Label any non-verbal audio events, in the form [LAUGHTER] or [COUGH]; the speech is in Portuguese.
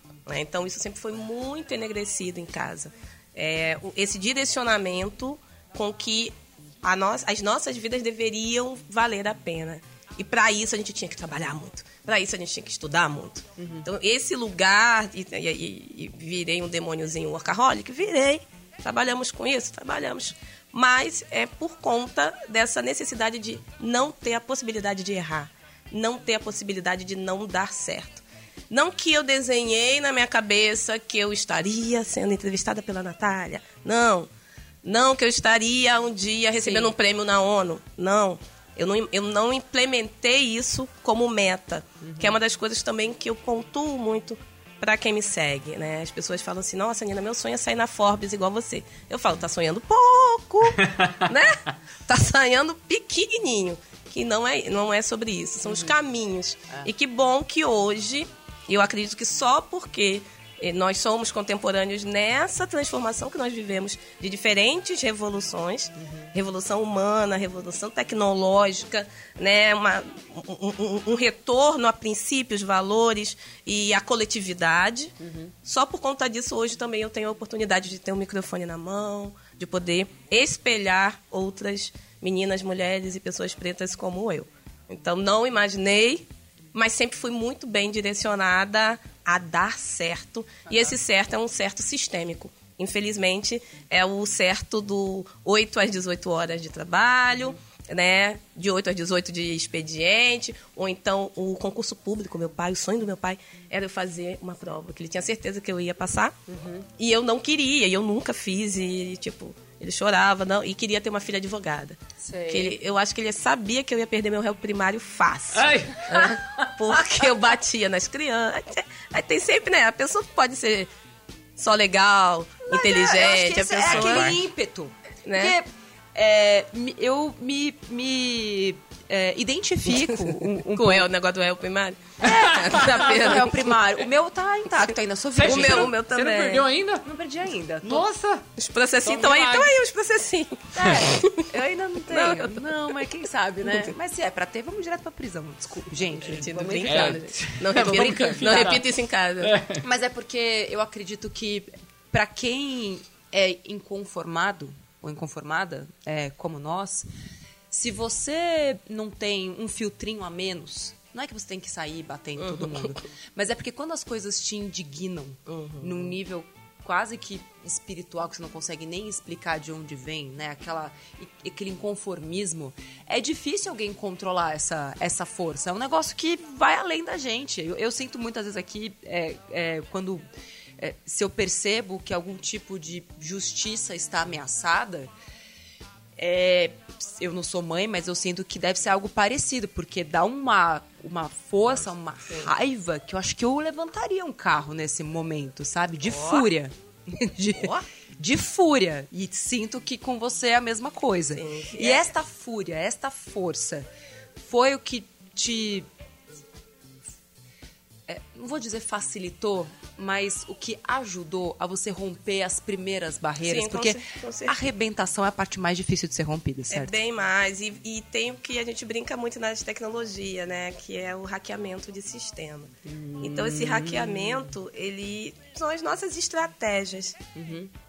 Né? Então, isso sempre foi muito enegrecido em casa. É, esse direcionamento com que nós- as nossas vidas deveriam valer a pena. E para isso a gente tinha que trabalhar muito. Para isso a gente tinha que estudar muito. Então, esse lugar. E, e- e- e virei um demôniozinho workaholic? Virei. Trabalhamos com isso? Trabalhamos. Mas é por conta dessa necessidade de não ter a possibilidade de errar. Não ter a possibilidade de não dar certo. Não que eu desenhei na minha cabeça que eu estaria sendo entrevistada pela Natália. Não. Não que eu estaria um dia recebendo Sim. um prêmio na ONU. Não. Eu não, eu não implementei isso como meta. Que é uma das coisas também que eu pontuo muito para quem me segue, né? As pessoas falam assim, nossa, Nina, meu sonho é sair na Forbes igual você. Eu falo, tá sonhando pouco, [LAUGHS] né? Tá sonhando pequenininho. Que não é, não é sobre isso, são os caminhos. E que bom que hoje, eu acredito que só porque nós somos contemporâneos nessa transformação que nós vivemos de diferentes revoluções, revolução humana, revolução tecnológica, né, uma, um, um- um retorno a princípios, valores e a coletividade. Só por conta disso hoje também eu tenho a oportunidade de ter um microfone na mão, de poder espelhar outras meninas, mulheres e pessoas pretas como eu. Então não imaginei mas sempre fui muito bem direcionada a dar certo. E esse certo é um certo sistêmico. Infelizmente, é o certo do 8 às 18 horas de trabalho, né? De 8 às 18 de expediente, ou então o concurso público, meu pai, o sonho do meu pai era eu fazer uma prova, que ele tinha certeza que eu ia passar. E eu não queria, e eu nunca fiz, e tipo, ele chorava, não, e queria ter uma filha advogada. Sei. Que ele- eu acho que ele sabia que eu ia perder meu réu primário fácil. Ai! né? Porque eu batia nas crianças. Aí tem sempre, né? A pessoa pode ser só legal, Mas é, inteligente, que a pessoa. É aquele ímpeto. Né? Porque é, eu me, me é, identifico um, um Com el, o negócio do réu primário. É, não, não é o primário. O meu tá intacto ainda, sou virgem. O você meu- não- o meu Você não também. perdeu ainda? Não perdi ainda. Nossa! Os processinhos estão aí, estão aí os processinhos. É, eu ainda não tenho. Não. Não, mas quem sabe, né? Mas se é pra ter, vamos direto pra prisão. Desculpa, gente. Tô vamos brincando, É. gente. Não repita, brincando. não repita isso em casa. Mas é porque eu acredito que pra quem é inconformado ou inconformada, é, como nós, se você não tem um filtrinho a menos, não é que você tem que sair batendo em todo mundo, mas é porque quando as coisas te indignam num nível quase que espiritual que você não consegue nem explicar de onde vem, né? Aquela aquele inconformismo, é difícil alguém controlar essa essa força. É um negócio que vai além da gente. Eu, eu sinto muitas vezes aqui é, é, quando é, se eu percebo que algum tipo de justiça está ameaçada, é, eu não sou mãe, mas eu sinto que deve ser algo parecido, porque dá uma, uma força, uma raiva que eu acho que eu levantaria um carro nesse momento, sabe? De fúria. [LAUGHS] De, Ó. de fúria. E sinto que com você é a mesma coisa. Sim. E esta fúria, esta força, foi o que te. é, não vou dizer facilitou, mas o que ajudou a você romper as primeiras barreiras. Sim, porque a arrebentação é a parte mais difícil de ser rompida, É certo? bem mais. E, e tem o que a gente brinca muito nas tecnologia, né? Que é o hackeamento de sistema. Então, esse hackeamento, ele são as nossas estratégias.